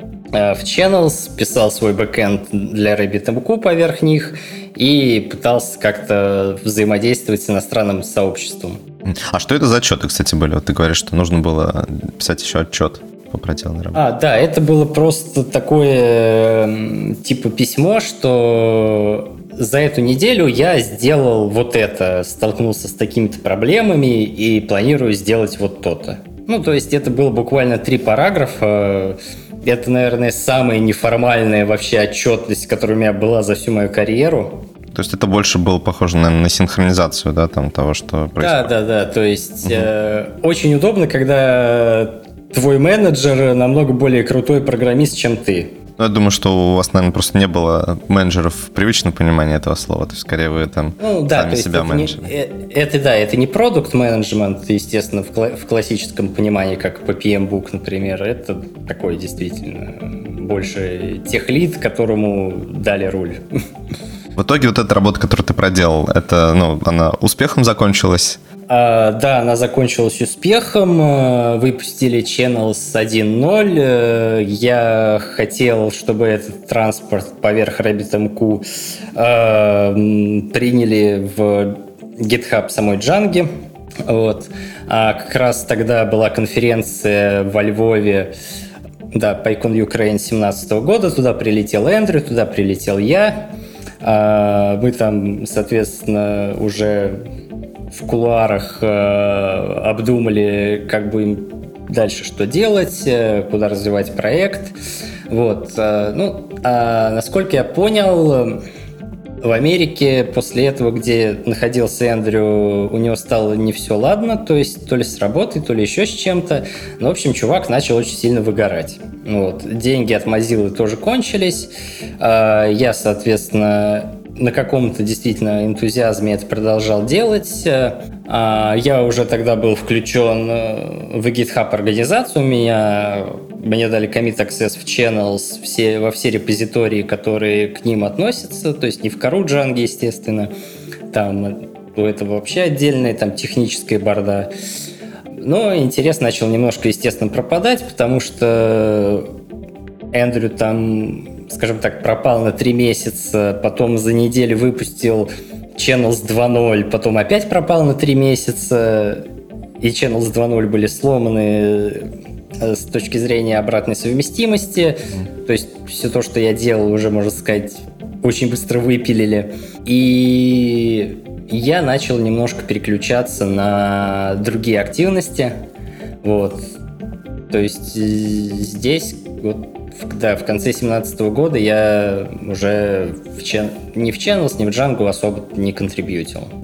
э, в Channels, писал свой бэкэнд для RabbitMQ поверх них и пытался как-то взаимодействовать с иностранным сообществом. А что это за отчеты, кстати, были? Вот ты говоришь, что нужно было писать еще отчет по проделанной работе. А, да, это было просто такое типа письмо, что за эту неделю я сделал вот это, столкнулся с такими-то проблемами и планирую сделать вот то-то. Ну, то есть это было буквально три параграфа. Это, наверное, самая неформальная вообще отчетность, которая у меня была за всю мою карьеру. То есть это больше было похоже, наверное, на синхронизацию, да, там того, что происходит. Да, да, да. То есть угу. э, очень удобно, когда твой менеджер намного более крутой программист, чем ты. Ну, я думаю, что у вас, наверное, просто не было менеджеров в привычном понимании этого слова. То есть, скорее, вы там ну, да, сами себя менеджеры. Не, э, это, да, это не продукт менеджмент, естественно, в, кла- в классическом понимании, как по PM-Book, например. Это такой, действительно, больше техлит, которому дали руль. В итоге вот эта работа, которую ты проделал, это, ну, она успехом закончилась? А, да, она закончилась успехом. А, выпустили Channels 1.0. Э, я хотел, чтобы этот транспорт поверх RabbitMQ а, приняли в GitHub самой Джанги. Вот. А как раз тогда была конференция во Львове, да, PyCon Ukraine 2017 года. Туда прилетел Эндрю, туда прилетел я. А, мы там, соответственно, уже в кулуарах э, обдумали, как будем дальше что делать, э, куда развивать проект. Вот. Э, ну, а насколько я понял, в Америке после этого, где находился Эндрю, у него стало не все ладно, то есть то ли с работой, то ли еще с чем-то. Но, в общем, чувак начал очень сильно выгорать. Вот. Деньги от Mozilla тоже кончились. А, я, соответственно, на каком-то действительно энтузиазме это продолжал делать. А, я уже тогда был включен э, в GitHub организацию. Меня, мне дали commit access в channels все, во все репозитории, которые к ним относятся. То есть не в кору Django, естественно. Там у этого вообще отдельная там техническая борда. Но интерес начал немножко, естественно, пропадать, потому что Эндрю там скажем так, пропал на три месяца, потом за неделю выпустил Channels 2.0, потом опять пропал на три месяца, и Channels 2.0 были сломаны с точки зрения обратной совместимости. То есть все то, что я делал, уже, можно сказать, очень быстро выпилили. И я начал немножко переключаться на другие активности. Вот. То есть э, здесь вот да, в конце 2017 года я уже в чен... ни в Channels, ни в Django особо не контрибьютил.